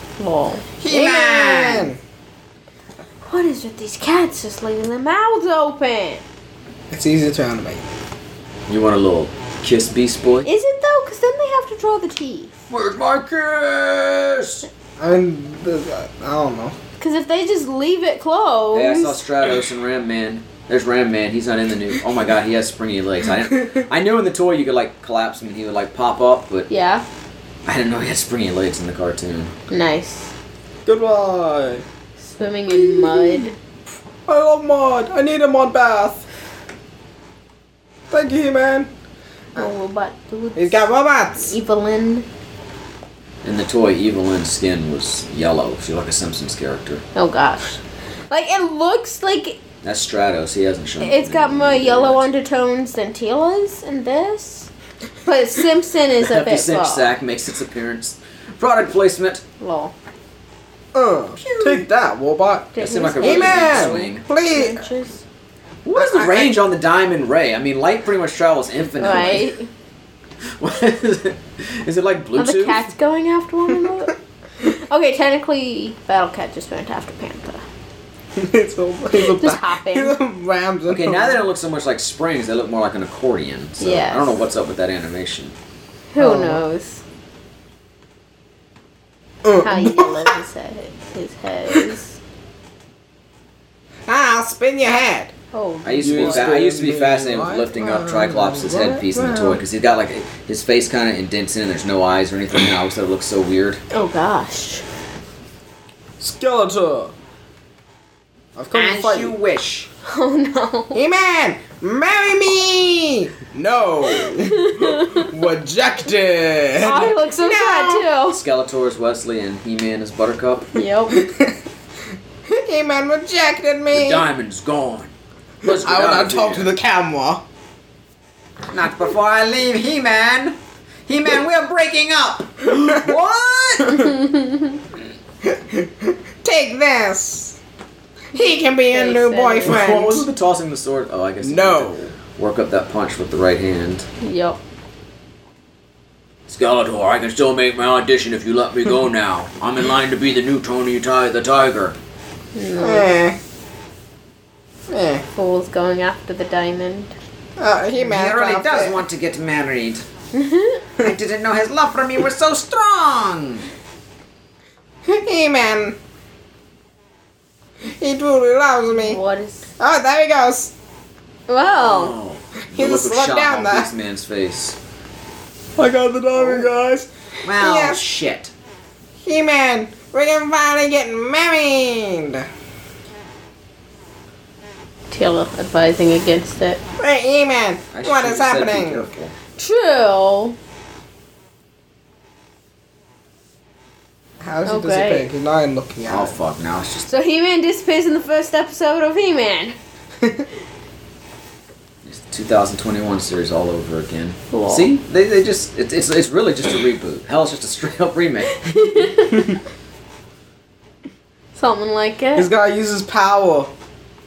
Lol. He-Man! What is with these cats just leaving their mouths open? It's easy to animate. You want a little kiss, Beast Boy? Is it though? Because then they have to draw the teeth. Where's my kiss? I mean, the- I don't know. Because if they just leave it closed, Hey, I saw Stratos and Ram Man. There's Ram Man. He's not in the new. Oh my God, he has springy legs. I didn't, I knew in the toy you could like collapse him and he would like pop up, but yeah, I didn't know he had springy legs in the cartoon. nice. Goodbye. Swimming in mud. I love mod. I need a mod bath. Thank you, He-Man. Oh, robot dudes. He's got robots. Evelyn. In the toy, Evelyn's skin was yellow. She looked like a Simpsons character. Oh gosh. Like it looks like That's Stratos. He hasn't shown. it's got more yellow undertones than Tila's and this, but Simpson is a Hefty bit cinch raw. sack makes its appearance. Product placement. Lol. Uh, take that, robot. That seemed like a really He-Man, big swing. please. Inches. What's the I- range on the Diamond Ray? I mean, light pretty much travels infinitely. Right. What is it? Is it like Are the Bluetooth? cats going after one another? okay, technically, Battle Cat just went after Panther. he's a, he's a Just ba- hop in. He's a Rams. Okay, now they don't look so much like springs; they look more like an accordion. So I don't know what's up with that animation. Who Oh. knows how Uh, yellow his head, his head is? ah, spin your head. Oh, I used to be You fa- I used to be spin fascinated with right lifting up round, Triclops' right headpiece in the toy round. because he's got like a, his face kind of indents in, and there's no eyes or anything. And I always thought it looked so weird. oh gosh. Skeletor. I've come to fight you. wish. Oh no. He-Man, marry me. No. Rejected. I look so sad Oh. Skeletor is Wesley, and He-Man is Buttercup. too. Yep. He-Man rejected The me. diamond's gone. Let's I will not talk to the camera. Not before I leave, He-Man. He-Man, we're breaking up. what? Take this. He can be your new Jason. what was boyfriend. the tossing the sword? Oh, I guess. he No. had to Work up that punch with the right hand. Yep. Skeletor, I can still make my audition if you let me go now. I'm in line to be the new Tony Ty the Tiger. No. Eh. Eh. Fool's going after the diamond. Uh, he man dropped it. want to get married. I didn't know his love for me was so strong. He man. He truly loves me. What is? Oh, there he goes. Wow. The Oh, He Oh, look just of looked shock down on there. this man's face. I got the diamond, guys. Well, Yeah. shit. He-Man, we can finally get married. Taylor advising against it. Hey, He-Man, I what should've is said be happening? careful. True. How is he Oh, great. disappearing? He's not even looking Oh at it. fuck! Now it's just So He Man disappears in the first episode of He Man. it's the 2021 series all over again. Cool. See, they, they just it's, it's it's really just a reboot. Hell, it's just a straight up remake. Something like it. He's gotta use his power.